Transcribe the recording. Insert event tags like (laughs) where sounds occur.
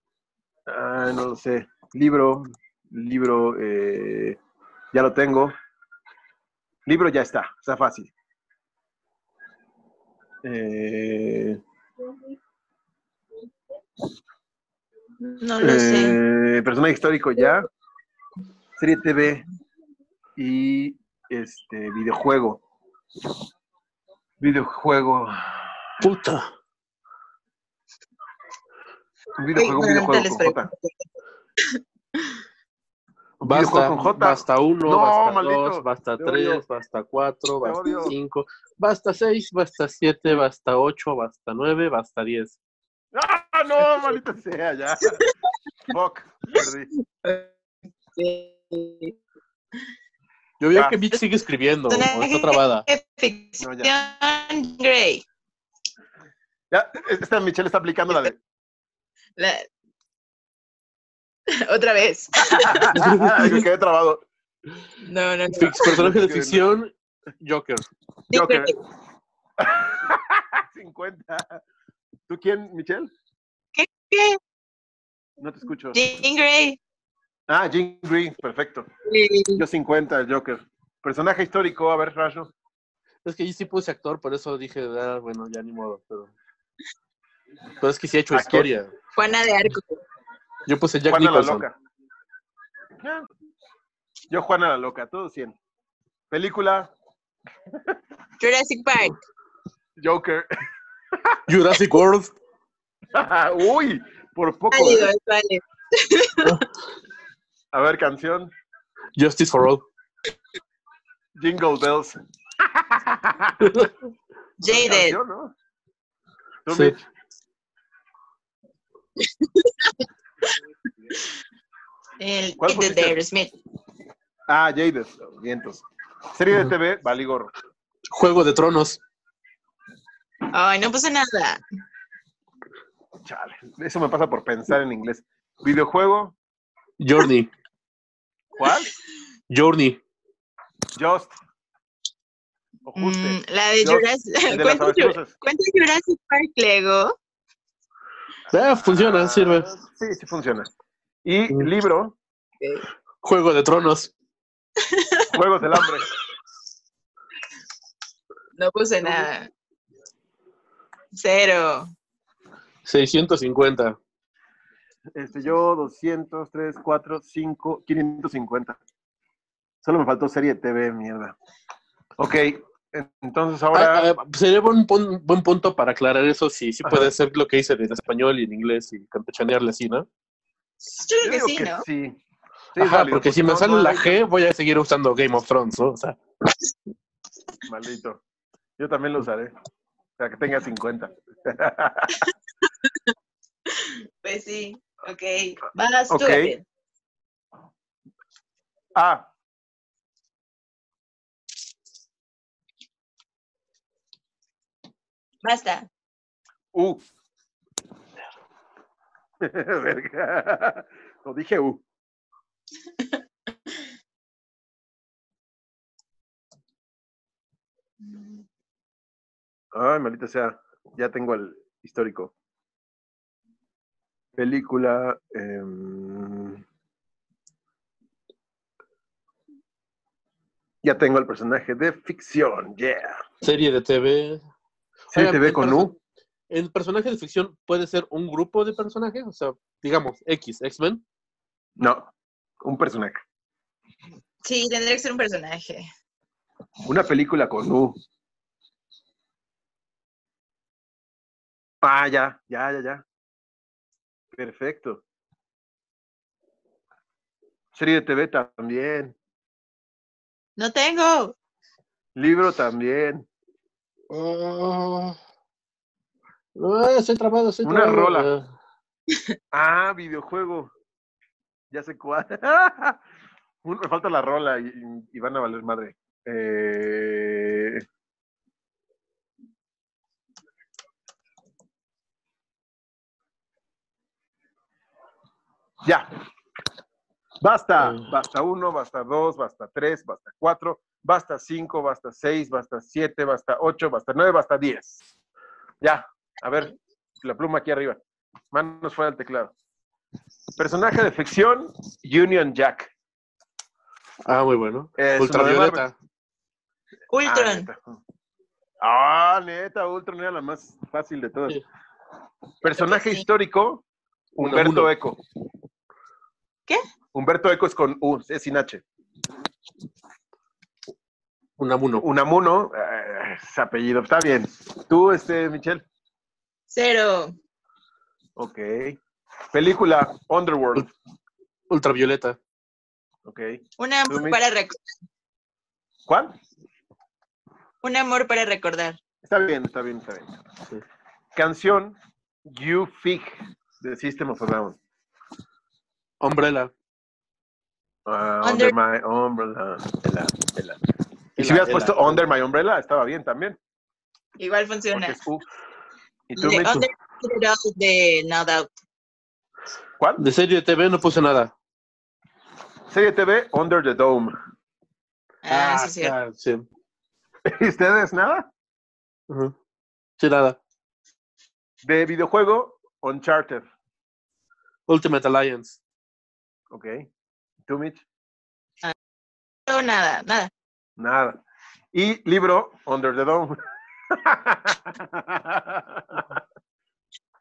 Ah, no lo sé. Libro. Libro. eh, ya lo tengo. Libro ya está. Está fácil. Eh, No lo sé. eh, personaje histórico ya. Serie TV y este videojuego. Videojuego. Puta. Videojuego, Oye, videojuego ahorita les con J. pregunto. Basta, con J. basta uno, No, basta maldito, dos, basta te tres, odio. basta cuatro, Te basta odio. cinco, basta seis, basta siete, basta ocho, basta nueve, basta diez. ¡Ah, no! Maldita sea, (laughs) ya. Fuck, perdí. Sí. Yo veo Ya. que Mitch sigue escribiendo, o Personaje está (laughs) trabada. de Ficción No, Grey. Ya, esta Michelle está aplicando la (laughs) de. La- (laughs) Otra vez. "Ah, Me quedé trabado. (laughs) No, no, no. Fix, personaje de Escribiendo. ficción, Joker. Joker. Joker. 50. ¿Tú quién, Michelle? ¿Qué? No te escucho. Jean Grey. Ah, Jim Green, perfecto. Yo 50, el Joker. Personaje histórico, a ver, Rasho. Es que yo sí puse actor, por eso dije, ah, bueno, ya ni modo, pero... Pero es que sí ha hecho ¿A quién? historia. Juana de Arco. Yo puse Jack Juana Nicholson. la Loca. Ya. Yo Juana la Loca, todo 100. Película, Jurassic Park. Joker. (laughs) Jurassic World. Uy, por poco. Válido, ¿eh? es válido. A ver, canción, Justice for All. Jingle Bells. Jaded. Canción, ¿no? Tú, Sí. Mitch. El ¿Cuál Kid de pusiste? Aerosmith. Ah, Jaded, vientos. Serie de Ujú. TV, Valigor. Juego de Tronos. Ay, no puse nada. Chale, eso me pasa por pensar en inglés. Videojuego, Journey. ¿cuál? Journey. Just. O Mm, Juste. la de Yo- Jurassic (laughs) el de las ¿Cuenta Ju- avestruces. cuenta Jurassic Park Lego. Ah, funciona, Ah, sirve. Sí, sí funciona. Y Mm. libro, Juego de Tronos. Juegos del Hambre. No puse nada. Cero. 650. Este, yo 200, 3, 4, 5, 550. Solo me faltó serie de TV, mierda. Ok, en- entonces Ah, ahora... ah, sería buen, pun- buen punto para aclarar eso, si sí, Ajá. puede ser lo que hice en español y en inglés y campechanearle así, ¿no? Yo yo creo que digo sí, que ¿no? sí. Sí, es Ajá, válido, porque si me no- sale no la hay- G, voy a seguir usando Game of Thrones, ¿no? O sea, Maldito. Yo también lo usaré. Para que tenga 50. Pues sí. Ok. Vas tú, Ok. Gabriel. Ah, Basta. U. (laughs) Verga. No dije U. Ay, maldita sea. Ya tengo el histórico. Película. em, Ya tengo el personaje de ficción, yeah. Serie de TV. Sí, Oigan, te ve el con perso- U. El personaje de ficción puede ser un grupo de personajes, o sea, digamos, X, X-Men. No, un personaje. Sí, tendría que ser un personaje. Una película con U. Ah, ya, ya, ya, ya. Perfecto. Serie de TV también. No tengo. Libro también. Ah, ah, estoy trabado, estoy Una trabado. rola. Ah, Ah, videojuego. Ya sé cuál. (laughs) Un- Me falta la rola y, y van a valer madre. Eh, Ya. Basta. Ah. Basta uno, basta dos, basta tres, basta cuatro, basta cinco, basta seis, basta siete, basta ocho, basta nueve, basta diez. Ya. A ver, la pluma aquí arriba. Manos fuera del teclado. Personaje de ficción, Union Jack. Ah, muy bueno. Es uno de Ultravioleta. Ah, Ultron. neta. Ah, neta, Ultron era la más fácil de todas. Sí. Personaje Sí. histórico, Humberto Unamuno. Eco. ¿Qué? Humberto Eco es con U, es sin H. Unamuno. Unamuno, eh, es apellido, está bien. Tú, este, Michelle. Cero. Ok. Película, Underworld. Ultravioleta. Ok. Un amor Tú, para recordar. ¿Cuál? Un amor para recordar. Está bien, está bien, está bien. Sí. Canción, You Fig, de System of a Down. Umbrella. Ah, Under- under, my umbrella. Ela, ela. Y si Ela, hubieras ela. puesto Under My Umbrella, estaba bien también. Igual Porque funciona. es U. ¿Y tú, De Mitch? Under It All de No Doubt. ¿Cuál? De serie de TV no puse nada. Serie TV, Under the Dome. (laughs) Ah, sí, es cierto. claro, sí. ¿Y ustedes nada? Ujú. Sí, nada. De videojuego, Uncharted. Ultimate Alliance. Ok. ¿Y tú, Mitch? No, nada, nada. Nada. Y libro, Under the Dome. (laughs)